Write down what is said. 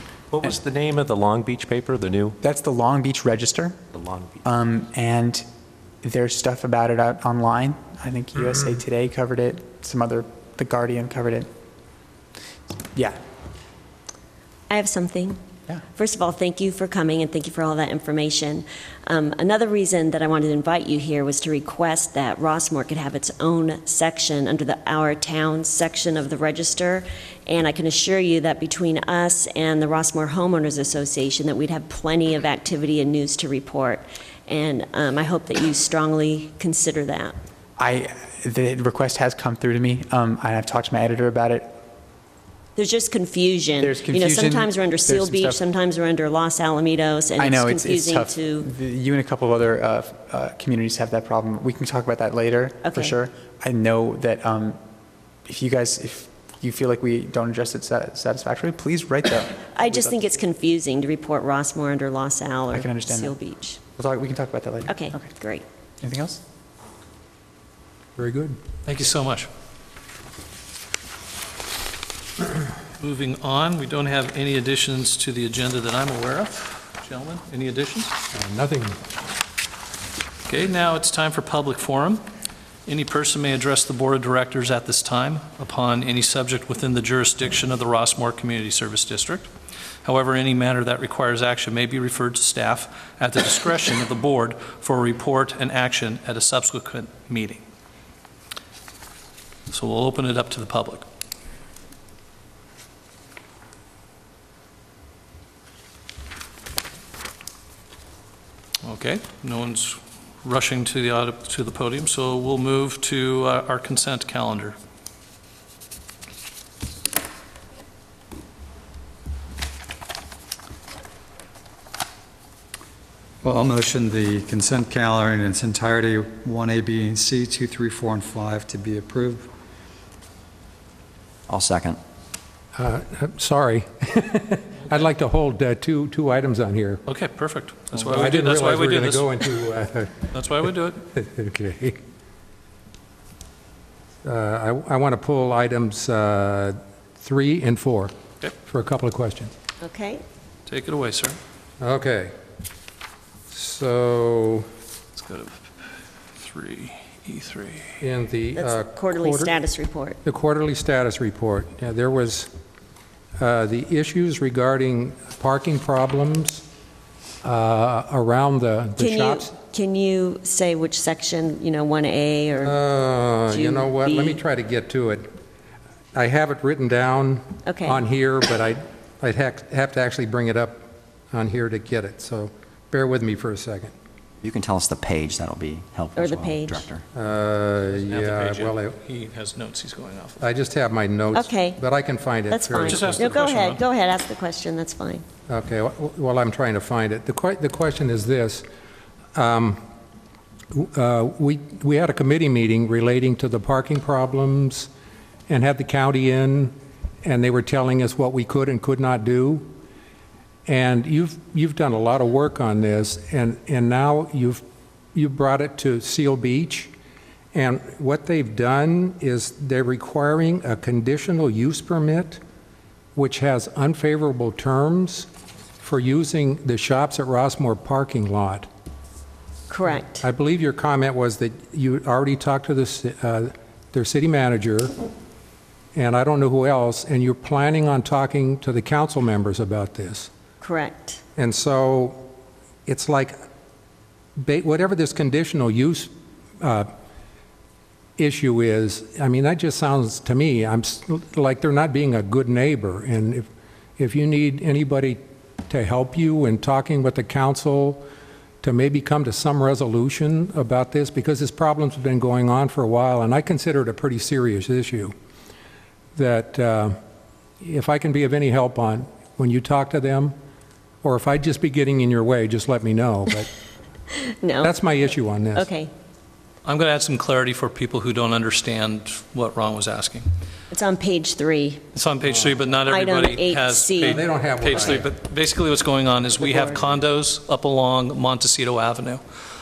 What was the name of the Long Beach paper, the new? That's the Long Beach Register, The Long Beach. um, and there's stuff about it out online. I think USA Today covered it. Some other, The Guardian covered it. Yeah, I have something. yeah. First of all, thank you for coming and thank you for all that information. Um, another reason that I wanted to invite you here was to request that Rossmore could have its own section under the Our Town section of the register. And I can assure you that between us and the Rossmore Homeowners Association, that we'd have plenty of activity and news to report. And um, I hope that you strongly consider that. I, the request has come through to me, um, and I've talked to my editor about it. There's just confusion. There's You know, confusion. sometimes we're under There's Seal some Beach, stuff- sometimes we're under Los Alamitos, I and know, it's it's, it's confusing tough. to The- You and a couple of other uh, uh, communities have that problem. We can talk about that later, for Okay. sure. I know that um, if you guys, if you feel like we don't address it sat- satisfactorily, please write that. I just think it's confusing to report Rossmore under Los Al I can or understand Seal that. Beach. We'll talk, we can talk about that later. Okay, great. Anything else? Very good. Thank you so much. Moving on, we don't have any additions to the agenda that I'm aware of. Gentlemen, any additions? Uh, Nothing, Okay, now it's time for public forum. Any person may address the Board of Directors at this time upon any subject within the jurisdiction of the Rossmore Community Service District. However, any matter that requires action may be referred to staff at the discretion of the board for a report and action at a subsequent meeting. So we'll open it up to the public. Okay, no one's rushing to the, aud- to the podium, so we'll move to uh, our consent calendar. Well, I'll motion the consent calendar in its entirety, 1A, B, and C, 2, 3, 4, and 5 to be approved. I'll second. Uh, I'm sorry. I'd like to hold uh, two, two items on here. Okay, perfect. That's why I we do, didn't that's why realize we we do were going this. to go into, uh, That's why we do it. okay. Uh, I want to pull items uh, three and four Okay. for a couple of questions. Okay, Take it away, sir. Okay. So Let's go to three, E3. in the uh, that's quarterly quarter- status report. The quarterly status report, Yeah, there was uh, the issues regarding parking problems uh, around the the Can you, shops. can you say which section, you know, 1A or, Uh, You know what, let me G B? try to get to it. I have it written down okay. Uh, on here, but I- I'd hac- have to actually bring it up on here to get it, so bear with me for a second. You can tell us the page, that'll be helpful Or as the well, page. Director. Uh, Have the Yeah, page well, yet. I- He has notes he's going off. of. I just have my notes. Okay. But I can find it. That's very fine. Just ask No, the go question, ahead, huh? go ahead, ask the question, that's fine. Okay, wh- wh- while I'm trying to find it, the que, the question is this. Um, w- uh, We, we had a committee meeting relating to the parking problems and had the county in, and they were telling us what we could and could not do. And you've, you've done a lot of work on this, and, and now you've, you brought it to Seal Beach. And what they've done is they're requiring a conditional use permit which has unfavorable terms for using the shops at Rossmore parking lot. Correct. I believe your comment was that you already talked to the, ci- uh, their city manager, and I don't know who else, and you're planning on talking to the council members about this. Correct. And so it's like, ba- whatever this conditional use uh, issue is, I mean, that just sounds to me, I'm, s- like they're not being a good neighbor. And if, if you need anybody to help you in talking with the council to maybe come to some resolution about this, because this problem's been going on for a while, and I consider it a pretty serious issue, that uh, if I can be of any help on, when you talk to them, or if I'd just be getting in your way, just let me know. But No, that's my issue on this. okay. I'm going to add some clarity for people who don't understand what Ron was asking. It's on page three. It's on page three, but not Item everybody has. 8C. page- They don't have one. Page three, but basically what's going on is we have condos up along Montecito Avenue.